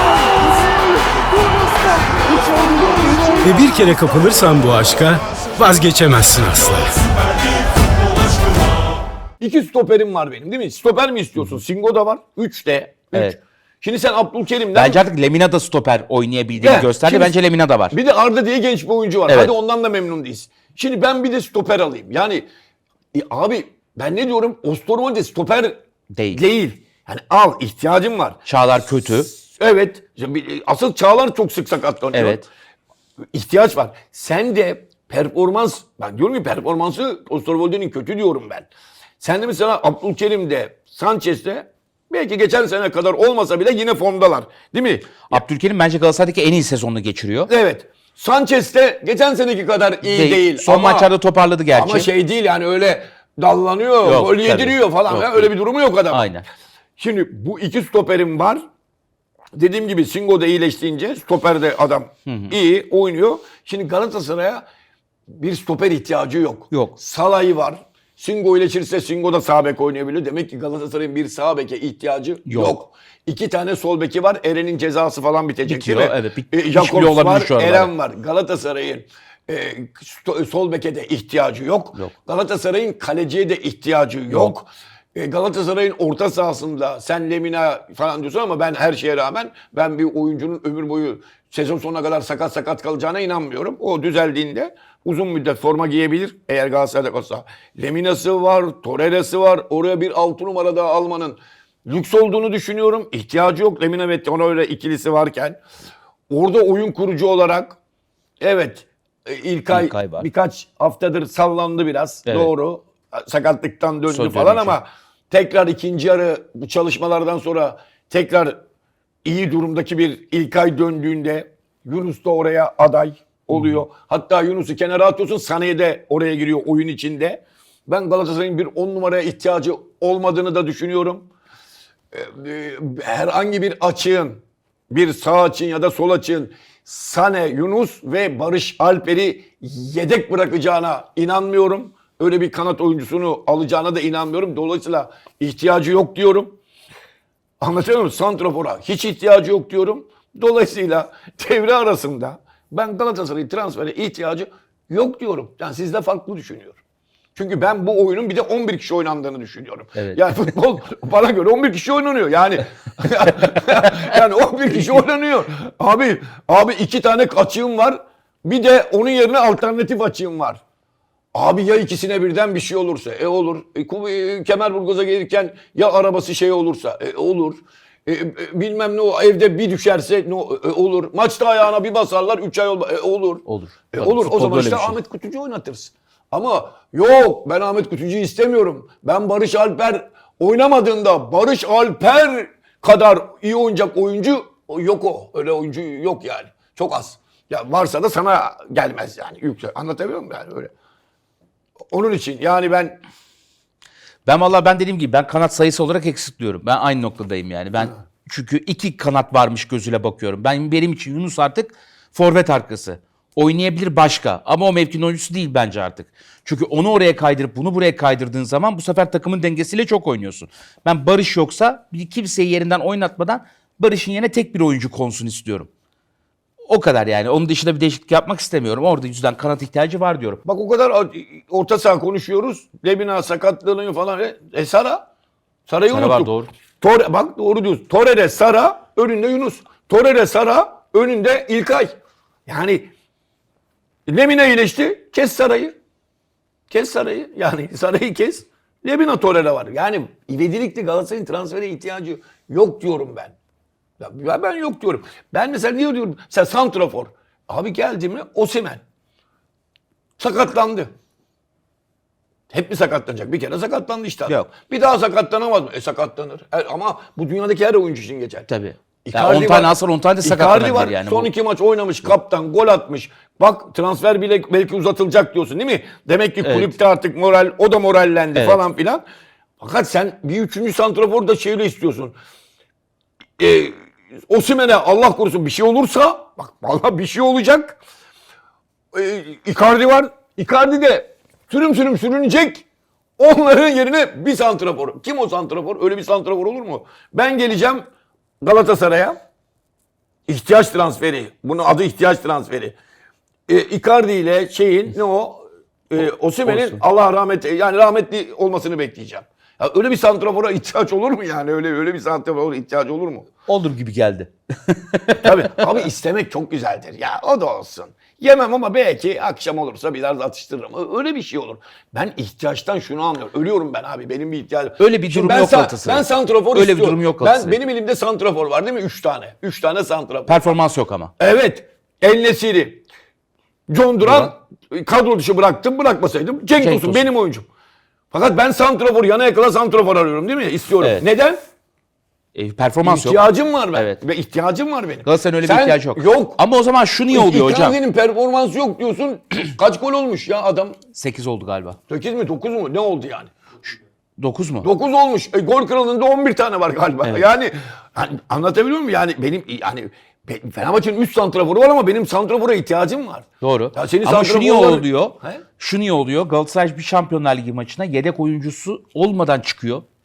Ve bir kere kapılırsan bu aşka vazgeçemezsin asla. İki stoperim var benim değil mi? Stoper mi istiyorsun? Singo da var. Üç de. Üç. Evet. Şimdi sen Abdülkerim'den... Bence artık Lemina da stoper oynayabildiğini gösterdi. şimdi- Bence Lemina da var. Bir de Arda diye genç bir oyuncu var. Evet. Hadi ondan da memnun değiliz. Şimdi ben bir de stoper alayım. Yani e, abi ben ne diyorum? Osterwolde stoper Değil. değil. Yani al ihtiyacım var. Çağlar kötü. Evet. Şimdi Asıl Çağlar çok sık sakatlanıyor. Evet. ihtiyaç var. Sen de performans, ben diyorum ki performansı Osterwolde'nin kötü diyorum ben. Sen de mesela Abdülkerim'de, Sanchez'de belki geçen sene kadar olmasa bile yine formdalar. Değil mi? Abdülkerim bence Galatasaray'daki en iyi sezonunu geçiriyor. Evet. Sanchez de geçen seneki kadar iyi değil. Son ama, maçlarda toparladı gerçi. Ama şey değil yani öyle dallanıyor, Yok, gol tabii. yediriyor falan. Yok, Ya öyle yok. bir durumu yok adam. Aynen. Şimdi bu iki stoperim var. Dediğim gibi Singo da iyileştiğince stoperde adam iyi oynuyor. Şimdi Galatasaray'a bir stoper ihtiyacı yok. Yok. Salah'ı var. Singo iyileşirse Singo da sağ bek oynayabiliyor. Demek ki Galatasaray'ın bir sağ beke ihtiyacı yok. Yok. İki tane sol beki var. Eren'in cezası falan bitecek Bitiyor, değil mi? evet. Bit- E, Jakobs var, şu. Eren var. Galatasaray'ın e, sol beke de ihtiyacı yok. Yok. Galatasaray'ın kaleciye de ihtiyacı yok. E, Galatasaray'ın orta sahasında sen Lemina falan diyorsun ama ben her şeye rağmen ben bir oyuncunun ömür boyu sezon sonuna kadar sakat sakat kalacağına inanmıyorum. O düzeldiğinde uzun müddet forma giyebilir eğer Galatasaray'da kalsa. Lemina'sı var, Torreira'sı var. Oraya bir 6 numara daha almanın lüks olduğunu düşünüyorum. İhtiyacı yok Lemina ve Torreira ikilisi varken. Orada oyun kurucu olarak evet e, İlkay, İlkay var. birkaç haftadır sallandı biraz. Evet. Doğru. Sakatlıktan döndü Son falan ama tekrar ikinci yarı bu çalışmalardan sonra tekrar iyi durumdaki bir İlkay döndüğünde Yunus da oraya aday oluyor. Hatta Yunus'u kenara atıyorsun Sané'ye de oraya giriyor oyun içinde. Ben Galatasaray'ın bir on numaraya ihtiyacı olmadığını da düşünüyorum. Ee, e, herhangi bir açığın, bir sağ açığın ya da sol açığın Sane, Yunus ve Barış Alper'i yedek bırakacağına inanmıyorum. Öyle bir kanat oyuncusunu alacağına da inanmıyorum. Dolayısıyla ihtiyacı yok diyorum. Anlatıyor muyum? Santrafor'a hiç ihtiyacı yok diyorum. Dolayısıyla devre arasında ben Galatasaray'ın transfere ihtiyacı yok diyorum. Yani sizde farklı düşünüyorum. Çünkü ben bu oyunun bir de 11 kişi oynandığını düşünüyorum. Evet. Yani futbol bana göre 11 kişi oynanıyor. Yani yani 11 kişi oynanıyor. Abi abi iki tane açığım var. Bir de onun yerine alternatif açığım var. Abi ya ikisine birden bir şey olursa e olur. E, e, Kemerburgaz'a gelirken ya arabası şey olursa e, olur. E, e, bilmem ne o evde bir düşerse ne e, olur. Maçta ayağına bir basarlar 3 ay olma e, olur. Olur. E, Tabii, olur o zaman işte şey. Ahmet Kutucu oynatırsın. Ama yok ben Ahmet Kutucu'yu istemiyorum. Ben Barış Alper oynamadığında Barış Alper kadar iyi oynayacak oyuncu yok o. Öyle oyuncu yok yani. Çok az. Ya varsa da sana gelmez yani. Anlatabiliyor muyum yani öyle. Onun için yani ben Ben valla ben dediğim gibi ben kanat sayısı olarak eksiltiyorum. Ben aynı noktadayım yani. Ben çünkü iki kanat varmış gözüyle bakıyorum. Ben benim için Yunus artık forvet arkası. Oynayabilir başka ama o mevkinin oyuncusu değil bence artık. Çünkü onu oraya kaydırıp bunu buraya kaydırdığın zaman bu sefer takımın dengesiyle çok oynuyorsun. Ben Barış yoksa bir kimseyi yerinden oynatmadan Barış'ın yerine tek bir oyuncu konsun istiyorum. O kadar yani. Onun dışında bir değişiklik yapmak istemiyorum. Orada yüzden kanat ihtiyacı var diyorum. bak o kadar orta saha konuşuyoruz. Lemina sakatlanıyor falan. E, E Sara. Sara'yı Sara unuttuk. var, doğru. Torre, bak doğru diyorsun. Torreira Sara önünde Yunus. Torreira Sara önünde İlkay. Yani Lemina iyileşti. Kes Sara'yı. Kes Sara'yı. Yani Sara'yı kes. Lemina Torreira var. Yani ivedilikli Galatasaray'ın transfere ihtiyacı yok diyorum ben. Ya ben- yok diyorum. Ben mesela niye diyorum? Mesela Santrafor. Abi geldi mi Osimhen. Sakatlandı. Hep mi sakatlanacak? Bir kere sakatlandı işte. adam. Yok. Bir daha sakatlanamaz mı? E sakatlanır. E, ama bu dünyadaki her oyuncu için geçer. Tabii. Icardi Yani 10 tane alsan 10 tane de sakatlanabilir var. yani. Son Bu- iki maç oynamış. Kaptan gol atmış. Bak transfer bile belki uzatılacak diyorsun değil mi? Demek ki Evet. kulüpte artık moral o da morallendi Evet. falan filan. Fakat sen bir üçüncü santrafor da şeyle istiyorsun. Ee, Osimhen'e Allah korusun bir şey olursa bak vallahi bir şey olacak. Ee, Icardi var. Icardi de sürüm sürüm sürünecek. Onların yerine bir santrafor. Kim o santrafor? Öyle bir santrafor olur mu? Ben geleceğim Galatasaray'a. İhtiyaç transferi. Bunun adı ihtiyaç transferi. E, Icardi ile şeyin ne o? E, Osimhen'in Olsun. Allah rahmet yani rahmetli olmasını bekleyeceğim. Ya öyle bir santrafora ihtiyaç olur mu yani? Öyle öyle bir santrafora ihtiyaç olur mu? Olur gibi geldi. Tabii. Abi istemek çok güzeldir. Ya o da olsun. Yemem ama belki akşam olursa biraz atıştırırım. Öyle bir şey olur. Ben ihtiyaçtan şunu anlıyorum. Ölüyorum ben abi. Benim bir ihtiyacım. Öyle bir durum ben yok sa- Galatasaray. Ben santrafor Öyle bir istiyorum. durum yok Ben, benim elimde santrafor var değil mi? Üç tane. Üç tane santrafor. Performans yok ama. Evet. El Nesiri. John Duran kadro dışı bıraktım. Bırakmasaydım. Cenk, Cenk Tosun Tosun. benim oyuncum. Fakat ben santrafor yana yakala santrafor arıyorum değil mi? İstiyorum. Evet. Neden? E, performans yok. İhtiyacım var ben. Evet. Ve ihtiyacım var benim. Galatasaray'ın öyle Sen- bir ihtiyacı yok. Yok. Ama o zaman şu niye oluyor hocam? Icardi'nin performansı yok diyorsun. Kaç gol olmuş ya adam? 8 oldu galiba. 8 mi 9 mu? Ne oldu yani? 9 mu? 9 olmuş. E, gol kralında 11 tane var galiba. Yani, hani anlatabiliyor muyum? Yani benim yani Fenerbahçe'nin 3 santraforu var ama benim santrafora ihtiyacım var. Doğru. Ya senin Ama şu niye santraforlar- oluyor? He? Şu niye oluyor? Galatasaray bir Şampiyonlar Ligi maçına yedek oyuncusu olmadan çıkıyor.